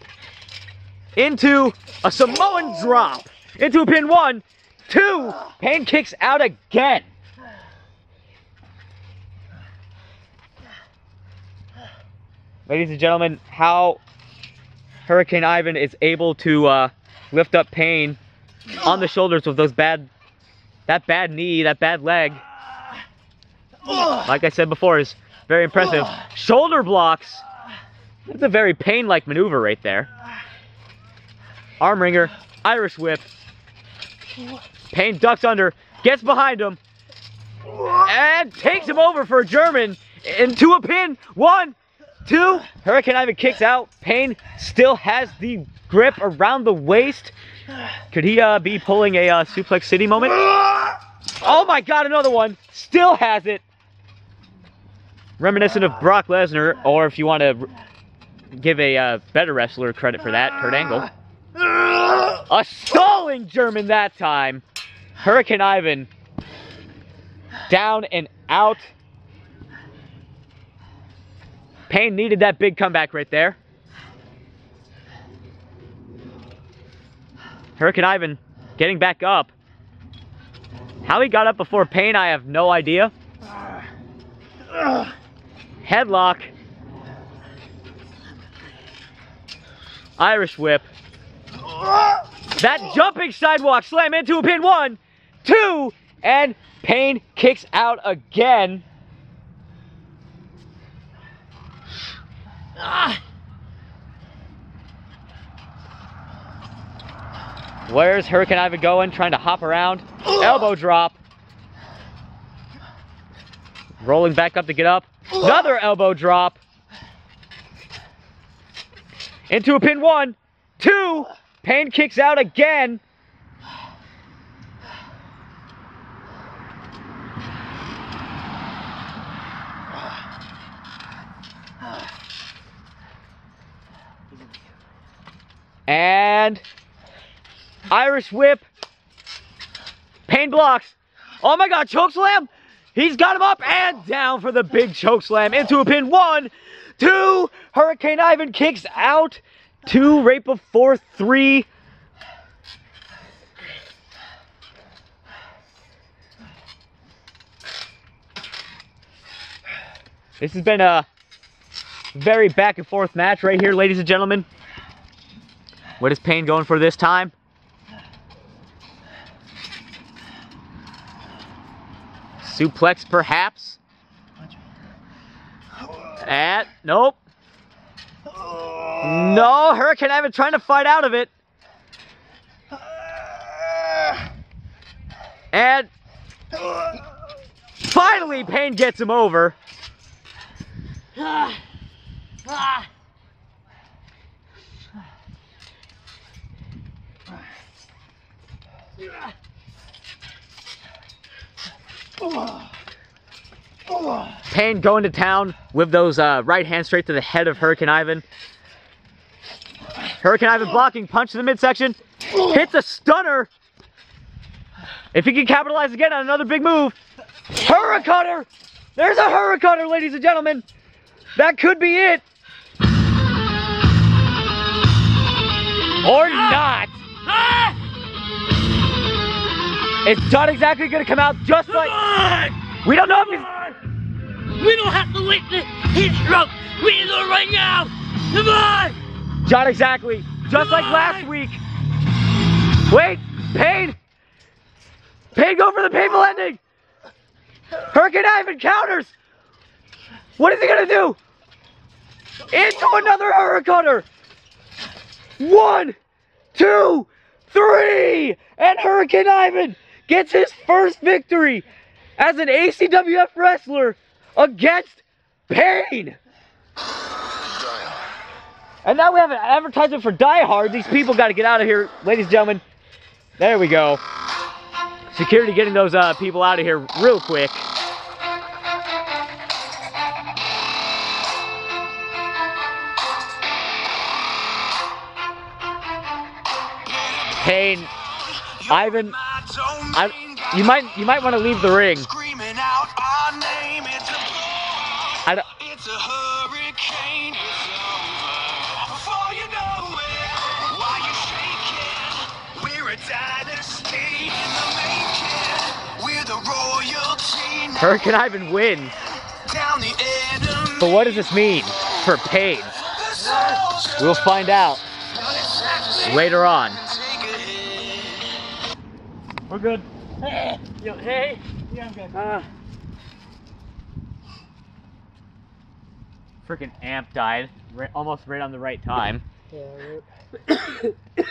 into a Samoan drop. Into a pin one, two. Payne kicks out again. Ladies and gentlemen, how Hurricane Ivan is able to uh, lift up Payne on the shoulders with those bad, that bad knee, that bad leg. Like I said before, is very impressive. Shoulder blocks. That's a very pain-like maneuver right there. Arm wringer, Irish whip. Payne ducks under, gets behind him, and takes him over for a German into a pin. One, two. Hurricane Ivan kicks out. Payne still has the grip around the waist. Could he uh, be pulling a uh, Suplex City moment? Oh my God, another one. Still has it. Reminiscent of Brock Lesnar, or if you want to give a uh, better wrestler credit for that, Kurt Angle. A stalling German that time. Hurricane Ivan down and out. Payne needed that big comeback right there. Hurricane Ivan getting back up. How he got up before Payne, I have no idea. Headlock. Irish whip. That jumping sidewalk slam into a pin. One, two, and Payne kicks out again. Ah! Where's Hurricane Ivan going? Trying to hop around. Elbow drop. Rolling back up to get up. Another elbow drop. Into a pin one, two. Payne kicks out again. And Irish whip Payne blocks. Oh my God, choke slam. He's got him up and down for the big choke slam into a pin. One, two. Hurricane Ivan kicks out. Two right before three. This has been a very back and forth match right here, ladies and gentlemen. What is Payne going for this time? Suplex, perhaps. And nope. No, Hurricane Ivan trying to fight out of it. And finally, Payne gets him over. Ah, ah. Payne going to town with those uh, right hands straight to the head of Hurricane Ivan. Hurricane Ivan blocking, punch to the midsection, hits a stunner. If he can capitalize again on another big move, Hurricutter! There's a Hurricutter, ladies and gentlemen. That could be it. Or not. It's not exactly going to come out just Come like. on! We don't know if he's. Come on! We don't have to wait the heat stroke. We go right now. Come on! Not exactly. Just like Come last week. Wait, Payne. Payne go for the painful ending. Hurricane Ivan counters. What is he gonna do? Into another Hurricutter. One, two, three, and Hurricane Ivan gets his first victory as an ACWF wrestler against Payne. And now we have an advertisement for Die Hard. These people got to get out of here, ladies and gentlemen. There we go. Security getting those uh, people out of here real quick. Payne, Ivan, I, you might you might want to leave the ring. Screaming out our name, it's a I don't, It's a hurricane, it's over. Before you know it, while you're shaking, we're a dynasty in the making. We're the royalty now Hurricane Ivan wins. down the enemy. But what does this mean for Payne? We'll find out later on. Take a hit. We're good. Hey, you okay? Yeah, I'm good. Uh, Freaking amp died, right, almost right on the right time. yeah,